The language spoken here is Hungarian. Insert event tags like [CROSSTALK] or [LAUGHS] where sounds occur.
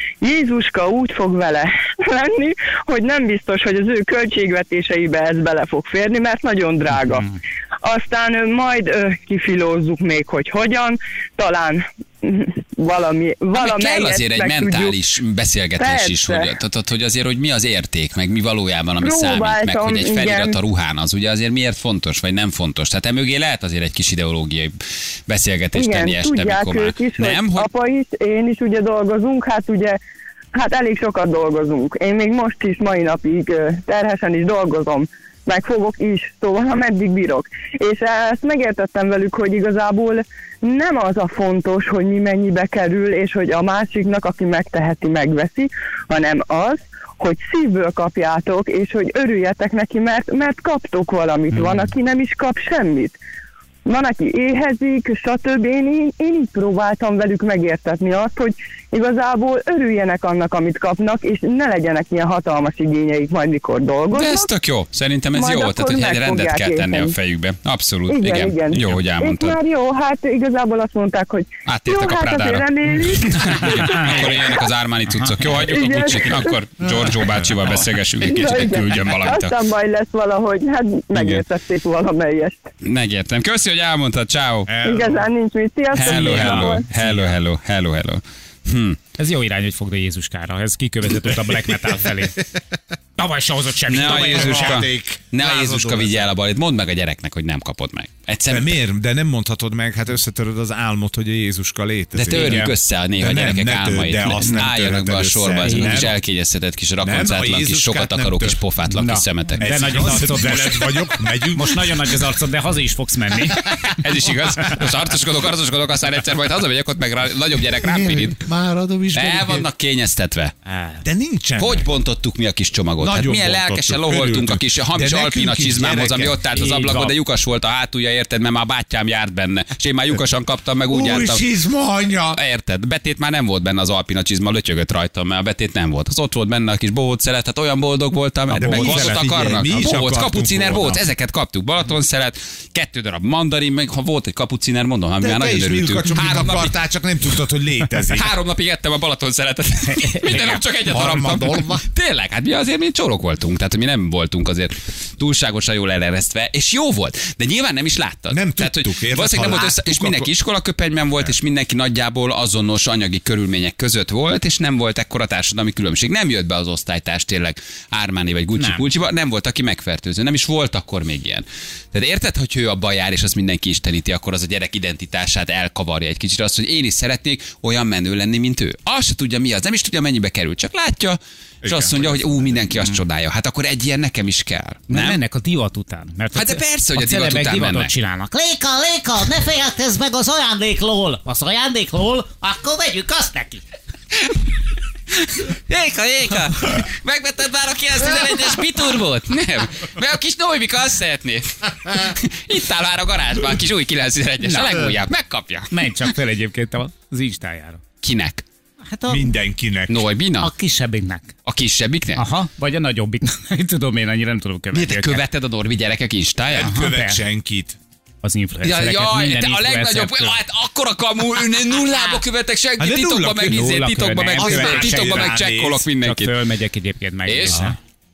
Jézuska úgy fog vele [LAUGHS] lenni, hogy nem biztos, hogy az ő költségvetéseibe ez bele fog férni, mert nagyon drága. Mhm. Aztán ö, majd ö, kifilózzuk még, hogy hogyan, talán mm, valami, Meg valamelyet kell azért egy meg tudjuk mentális beszélgetés Persze. is, hogy, tehát, tehát, hogy azért, hogy mi az érték, meg mi valójában, ami számít, meg Próbáltam, hogy egy felirat igen. a ruhán, az ugye azért miért fontos, vagy nem fontos. Tehát emögé lehet azért egy kis ideológiai beszélgetést tenni Igen, este, tudják mikor már. ők is, nem, hogy hogy apa is, én is ugye dolgozunk, hát ugye Hát elég sokat dolgozunk. Én még most is, mai napig ö, terhesen is dolgozom, meg fogok is, szóval ameddig bírok. És ezt megértettem velük, hogy igazából nem az a fontos, hogy mi mennyibe kerül, és hogy a másiknak, aki megteheti, megveszi, hanem az, hogy szívből kapjátok, és hogy örüljetek neki, mert, mert kaptok valamit. Hmm. Van, aki nem is kap semmit. Van, aki éhezik, stb. Én, én, én így próbáltam velük megértetni azt, hogy igazából örüljenek annak, amit kapnak, és ne legyenek ilyen hatalmas igényeik majd, mikor de dolgoznak. ez tök jó. Szerintem ez Majd jó, akkor tehát hogy meg egy rendet fogják kell tenni a érteni. fejükbe. Abszolút, igen, igen, Jó, hogy És elmondtad. már jó, hát igazából azt mondták, hogy Áttértek jó, a hát azért Prádára. [LAUGHS] reméljük. akkor jönnek az Armani cuccok. Jó, hagyjuk a Igen. Gucci-t, akkor Giorgio bácsival beszélgessünk egy kicsit, hogy Igen. küldjön valamit. a- Aztán majd lesz valahogy, hát megértették valamelyest. Megértem. Köszi, hogy elmondtad. Ciao. Igazán nincs mit. Sziasztok! Hello, hello, hello, hello, hello, hello. Hm. Ez jó irány, hogy fogd a Jézuskára. Ez kikövezetőt a black metal felé. Tavaly se hozott semmit. Ne a tavaly- Jézuska, játék. ne a Lázadó Jézuska ez. vigye el a balit. Mondd meg a gyereknek, hogy nem kapod meg. De Egyszer, miért? De nem mondhatod meg, hát összetöröd az álmot, hogy a Jézuska de létezik. törjük Igen. össze a néha De nem, gyerekek ne törd, álmait. de azt nem Álljanak törheted be a sorba, össze. ezek a Nem. kis elkényeztetett kis rakoncátlan, kis Jézuskát sokat nem akaró tör. kis pofátlan Na. kis szemetek. De Ez nagy igaz, az arcod veled most. vagyunk, megyünk. Most nagyon nagy az arcod, de haza is fogsz menni. Ez is igaz. [LAUGHS] Most arcoskodok, arcoskodok, aztán egyszer majd hazamegyek, ott meg rá, nagyobb gyerek rám pirít. Már adom is. El gyerekek. vannak kényeztetve. De nincsen. Hogy bontottuk mi a kis csomagot? Hát Nagyon milyen bontottuk, lelkesen loholtunk örültünk. a kis hamis De nekünk alpina is, csizmámhoz, ami gyerekek. ott állt az Így ablakon, van. de lyukas volt a hátulja, érted, mert már bátyám járt benne. És én már lyukasan kaptam, meg úgy Új jártam. csizma anya! Érted? Betét már nem volt benne az alpina csizma, lötyögött rajtam, mert a betét nem volt. Az ott volt benne a kis bohóc szelet, tehát olyan boldog voltam, de meg bohóc bohócot szelet, figyelj, akarnak. mi A is bohóc, akartunk kapuciner volna. bohóc, ezeket kaptuk. Balaton szelet, kettő darab mandarin, meg ha volt egy kapuciner, mondom, hát mi már Te nagyon is örültünk. milkacsomit Három napig, akartál, csak nem tudtad, hogy létezik. három napig ettem a Balaton [LAUGHS] szeletet. Minden nap csak egyet haraptam. Harmadolva. Tényleg, hát mi azért mi csórok voltunk, tehát mi nem voltunk azért túlságosan jól eleresztve, és jó volt, de nyilván nem is láttad. Nem tehát, tudtuk, hogy érted? valószínűleg nem Ha volt össze, láttuk, és mindenki akkor- iskola köpenyben volt, és mindenki nagyjából azonos anyagi körülmények között volt, és nem volt ekkora társadalmi különbség. Nem jött be az osztálytárs tényleg Ármáni vagy Gucci Nem. Kulcsiba, nem volt, aki megfertőző, nem is volt akkor még ilyen. Tehát érted, hogy ő abban jár, és azt mindenki isteníti, akkor az a gyerek identitását elkavarja egy kicsit, azt, hogy én is szeretnék olyan menő lenni, mint ő. Azt se tudja, mi az, nem is tudja, mennyibe kerül, csak látja, és azt mondja, hogy ú, mindenki azt csodálja. Hát akkor egy ilyen nekem is kell. Nem? Nem? Mennek a divat után. Mert Hát de a- persze, hogy a divat celebek után divatot mennek. csinálnak. Léka, Léka, ne féltezz meg az ajándéklól! Az ajándéklól? Akkor vegyük azt neki! Jéka, jéka! Megvetted már a 911-es biturbót? Nem. Mert a kis Noémika azt szeretné. Itt áll már a garázsban a kis új 911-es, a legújabb. Megkapja. Menj csak fel egyébként az Instájára. Kinek? Hát a, Mindenkinek. Noébina? A kisebbiknek. A kisebbiknek? Aha, vagy a nagyobbiknek. [LAUGHS] Nem tudom, én annyira nem tudom Miért követni. te őket. követted a Norvi gyerekek instáját? Követ de. senkit. Az Ja, influencereket. jaj, minden te a legnagyobb, influencertől. hát akkora kamu, én nullába követek Hát senkit, de titokba nulla meg izé, követek, titokba meg, nem izé, követek titokba senkit. meg csekkolok Csak mindenkit. fölmegyek egyébként meg. És?